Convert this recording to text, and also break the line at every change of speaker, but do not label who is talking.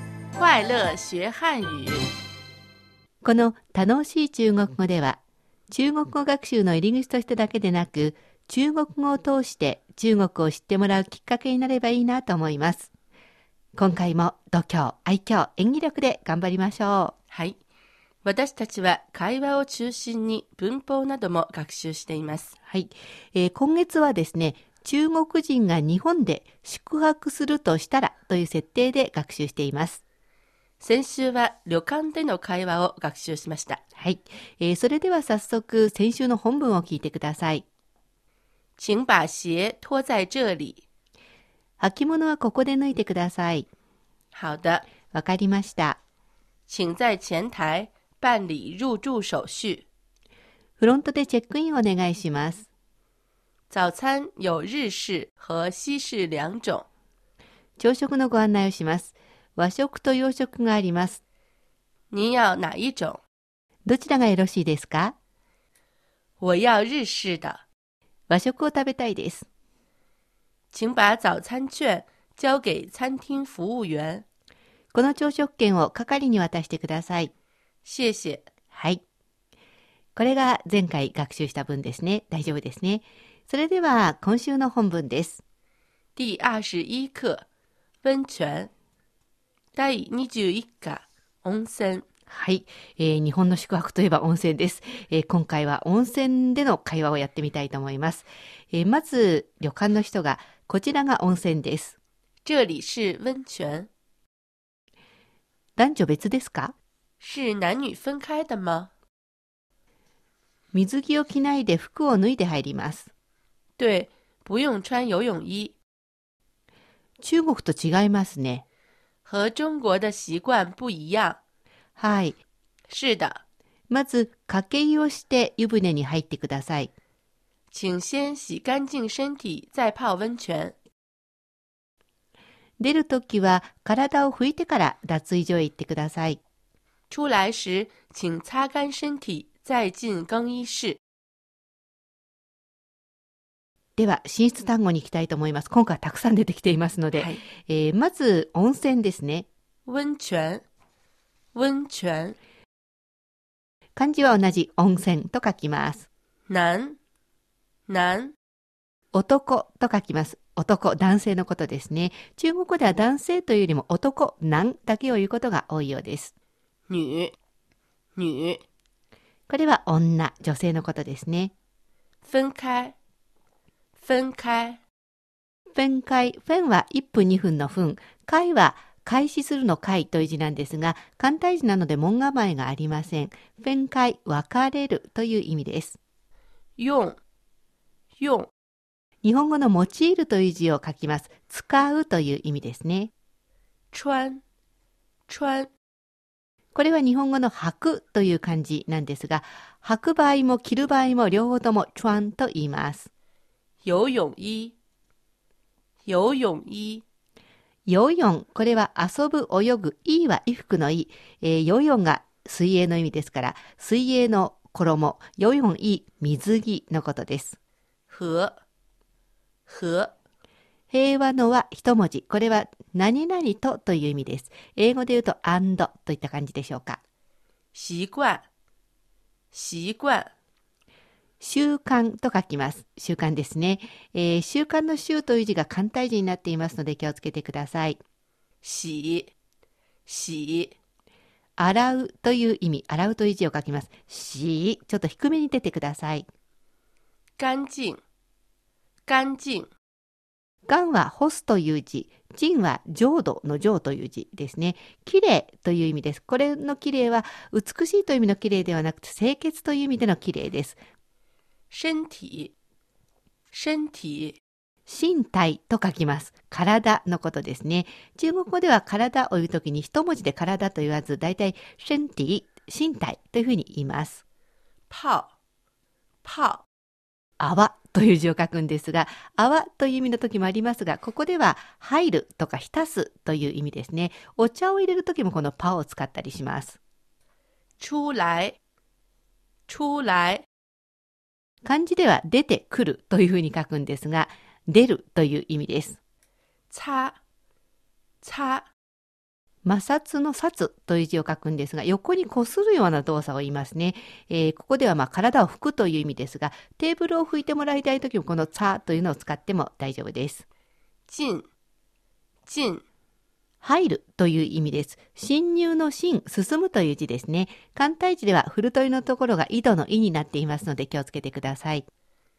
快乐学汉语。
この楽しい中国語では中国語学習の入り口としてだけでなく中国語を通して中国を知ってもらうきっかけになればいいなと思います今回も度胸愛嬌演技力で頑張りましょ
はい。私たちは会話を中心に文法なども学習しています
う。はい、えー今月はですね中国人が日本で宿泊するとしたらという設定で学習しています
先週は旅館での会話を学習しました。
はい、えーそれでは早速先週の本文を聞いてください
请把鞋脱在这里。
履物はここで脱いでください
好的，
わかりました
请在前台办理入住手续。
フロントでチェックインお願いします
早餐有日式和西式两种，
朝食のご案内をします和食と洋食があります
您要哪一种？
どちらがよろしいですか
我要日式的。
和食を食べたいです
请把早餐券交给餐厅服务员，
この朝食券を係に渡してください
谢谢。
はいこれが前回学習した文ですね大丈夫ですねそれでは今週の本文です
第二十一课，温泉。第二十一課、温泉。
はい、えー日本の宿泊といえば温泉です、えー今回は温泉での会話をやってみたいと思います、えーまず旅館の人がこちらが温泉です
这里是温泉，
男女別ですか
是男女分开的吗？
水着を着ないで服を脱いで入ります
对，不用穿游泳衣，
中国と違いますね
和中国的习惯不一样。
はい
是的，
まず掛け湯をして湯船に入ってください
请先洗干净身体再泡温泉。
出るときは体を拭いてから脱衣所へ行ってください
出来时，请擦干身体再进更衣室。
では寝室単語に行きたいと思います今回はたくさん出てきていますので、
はい
えーまず温泉ですね
哎温泉，温泉，
漢字は同じ温泉と書きます。
男，男，
男と書きます。男、男性のことですね。中国語では男性というよりも男、男だけを言うことが多いようです。
女，女，
これは女、女性のことですね。
分开，分开，
分解、フェンは1分2分の分、解は開始するの解という字なんですが、簡体字なので門構えがありません。分解、分かれるという意味です。
用，用，
日本語の用いるという字を書きます。使うという意味ですね。
穿，穿，
これは日本語の履くという漢字なんですが、履く場合も着る場合も両方ともチュアンと言います。
游泳衣，游泳衣，
ヨヨン、これは遊ぶ、泳ぐ、いいは衣服のいい。えー、ヨヨンが水泳の意味ですから、水泳の衣、ヨヨンいい、水着のことです。
和，和，
平和のは一文字。これは何々とという意味です。英語で言うと and といった感じでしょうか。
习惯，习惯，
習慣と書きます。習慣ですね。えー習慣の習という字が簡体字になっていますので気をつけてください。
洗，洗，
洗うという意味、洗うという字を書きます。し、ちょっと低めに出てください。
干净，干净，
がんは干すという字、人は浄土の浄という字ですね。綺麗という意味です。これの綺麗は美しいという意味の綺麗ではなくて清潔という意味での綺麗です。
身体，身体。
身体と書きます。体のことですね。中国語では体を言うときに一文字で体と言わず、だいたい身体、身体というふうに言います。
泡，泡，
泡という字を書くんですが、泡という意味の時もありますが、ここでは入るとか浸すという意味ですね。お茶を入れる時もこのパを使ったりします。
出来，出来，
漢字では出てくるというふうに書くんですが、出るという意味です。
擦，擦、
摩擦の擦という字を書くんですが、横に擦るような動作を言いますね。えーここではまあ体を拭くという意味ですが、テーブルを拭いてもらいたいときもこの擦というのを使っても大丈夫です。
进、进、
入るという意味です。侵入の進、進むという字ですね。簡体字では、古鳥のところが井戸の井になっていますので気をつけてください。